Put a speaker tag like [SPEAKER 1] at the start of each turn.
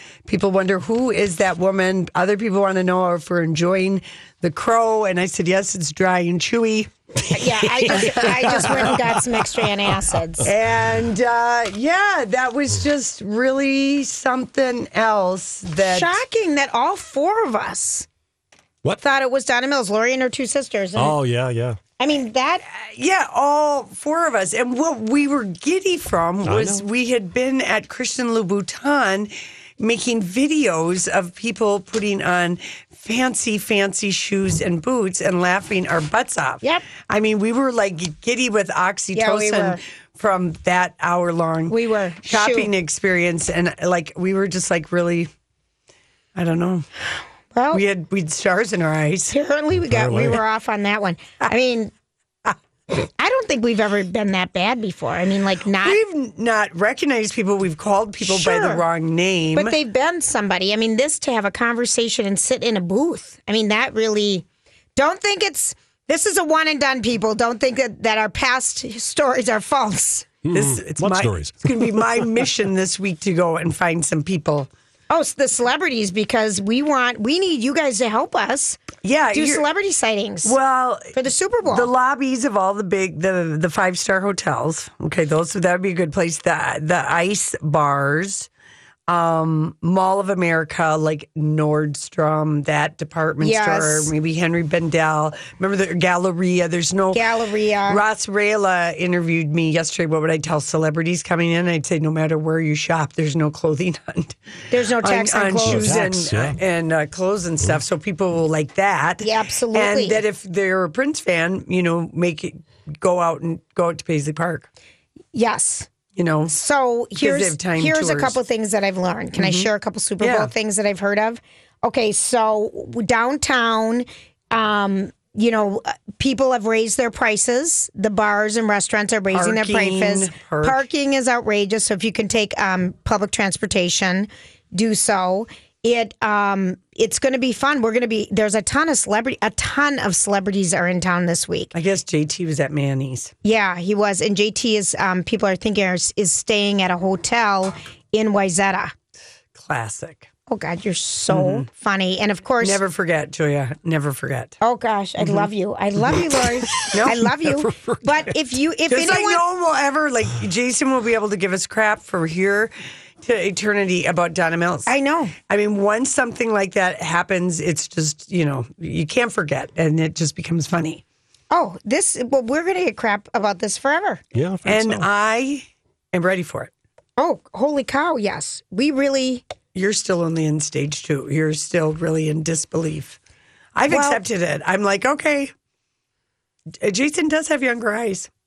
[SPEAKER 1] People wonder who is that woman. Other people want to know if we're enjoying the crow, and I said yes, it's dry and chewy.
[SPEAKER 2] Yeah, I just, I just went and got some extra antacids.
[SPEAKER 1] And uh, yeah, that was just really something else. That
[SPEAKER 2] Shocking that all four of us
[SPEAKER 3] What?
[SPEAKER 2] thought it was Donna Mills, Lori and her two sisters. And
[SPEAKER 3] Oh yeah, yeah.
[SPEAKER 2] I mean, that
[SPEAKER 1] Yeah, all four of us. And what we were giddy from
[SPEAKER 3] I
[SPEAKER 1] was
[SPEAKER 3] know.
[SPEAKER 1] we had been at Christian Louboutin making videos of people putting on fancy, fancy shoes and boots and laughing our butts off. Yep. I mean, we were like giddy with oxytocin.
[SPEAKER 2] Yeah, we were.
[SPEAKER 1] From that hour long
[SPEAKER 2] we were
[SPEAKER 1] shopping
[SPEAKER 2] Shoot.
[SPEAKER 1] experience, and like we were just like really, I don't know.
[SPEAKER 2] Well,
[SPEAKER 1] We had we'd stars in our eyes.
[SPEAKER 2] apparently we got we
[SPEAKER 1] Apparently.
[SPEAKER 2] were off on that one. I mean, I don't think we've ever been that bad before. I mean, like not.
[SPEAKER 1] We've not recognized people. We've called people by the
[SPEAKER 2] Sure.
[SPEAKER 1] wrong name.
[SPEAKER 2] But they've been somebody. I mean, this to have a conversation and sit in a booth. I mean, that really. Don't think it's. This is a one and done, people. Don't think that, that our past stories are false.
[SPEAKER 1] This it's
[SPEAKER 3] What
[SPEAKER 1] my,
[SPEAKER 3] stories?
[SPEAKER 1] It's going to be my mission this week to go and find some people.
[SPEAKER 2] Oh, it's the celebrities, because we want, we need you guys to help us
[SPEAKER 1] Yeah,
[SPEAKER 2] do
[SPEAKER 1] you're-
[SPEAKER 2] celebrity sightings
[SPEAKER 1] Well,
[SPEAKER 2] for the Super Bowl.
[SPEAKER 1] the lobbies of all the big the the five star hotels. Okay, those that would be a good place. The the ice bars, um, Mall of America, like Nordstrom, that department
[SPEAKER 2] Yes.
[SPEAKER 1] store, maybe Henry Bendel. Remember the Galleria? There's no
[SPEAKER 2] Galleria.
[SPEAKER 1] Ross Rayla interviewed me yesterday. What would I tell celebrities coming in? I'd say no matter where you shop, there's no clothing on.
[SPEAKER 2] There's no tax on, clothes.
[SPEAKER 1] shoes
[SPEAKER 3] Tax,
[SPEAKER 1] and and uh, clothes and stuff. So people will like that.
[SPEAKER 2] Yeah, absolutely.
[SPEAKER 1] And that if they're a Prince fan, you know, make it go out and go out to Paisley Park.
[SPEAKER 2] Yes.
[SPEAKER 1] You know,
[SPEAKER 2] So
[SPEAKER 1] they have
[SPEAKER 2] here's
[SPEAKER 1] time
[SPEAKER 2] here's a
[SPEAKER 1] tours. Mm-hmm.
[SPEAKER 2] couple things that I've learned. Can I share a couple Super
[SPEAKER 1] Yeah.
[SPEAKER 2] Bowl things that I've heard of? Okay, so downtown, um, you know, uh, people have raised their prices. The bars and restaurants are raising
[SPEAKER 1] Parking,
[SPEAKER 2] their prices.
[SPEAKER 1] park.
[SPEAKER 2] Parking is outrageous. So if you can take um, public transportation, do so. It um, it's going to be fun. We're going to be there's a ton of celebrity, a ton of celebrities are in town this week.
[SPEAKER 1] I guess JT was at Manny's.
[SPEAKER 2] Yeah, he was. And JT is, um, people are thinking, is, is staying at a hotel in Wayzata.
[SPEAKER 1] Classic.
[SPEAKER 2] Oh, God, you're so funny. And of course,
[SPEAKER 1] Mm-hmm. Never forget, Julia. Never forget.
[SPEAKER 2] oh, gosh, I love you. I love you, Lori.
[SPEAKER 1] No,
[SPEAKER 2] I love you. But if you, if
[SPEAKER 1] Just like
[SPEAKER 2] anyone,
[SPEAKER 1] no one will ever like Jason will be able to give us crap from here to eternity about Donna Mills.
[SPEAKER 2] I know.
[SPEAKER 1] I mean, once something like that happens, it's just you know you can't forget, and it just becomes funny.
[SPEAKER 2] Oh, this, well, we're going to get crap about this forever.
[SPEAKER 3] Yeah. I think
[SPEAKER 1] And
[SPEAKER 3] so.
[SPEAKER 1] I am ready for it.
[SPEAKER 2] Oh, holy cow. Yes. We really,
[SPEAKER 1] You're still only in stage two. You're still really in disbelief. I've
[SPEAKER 2] Well-
[SPEAKER 1] accepted it. I'm like, okay. J- Jason does have younger eyes.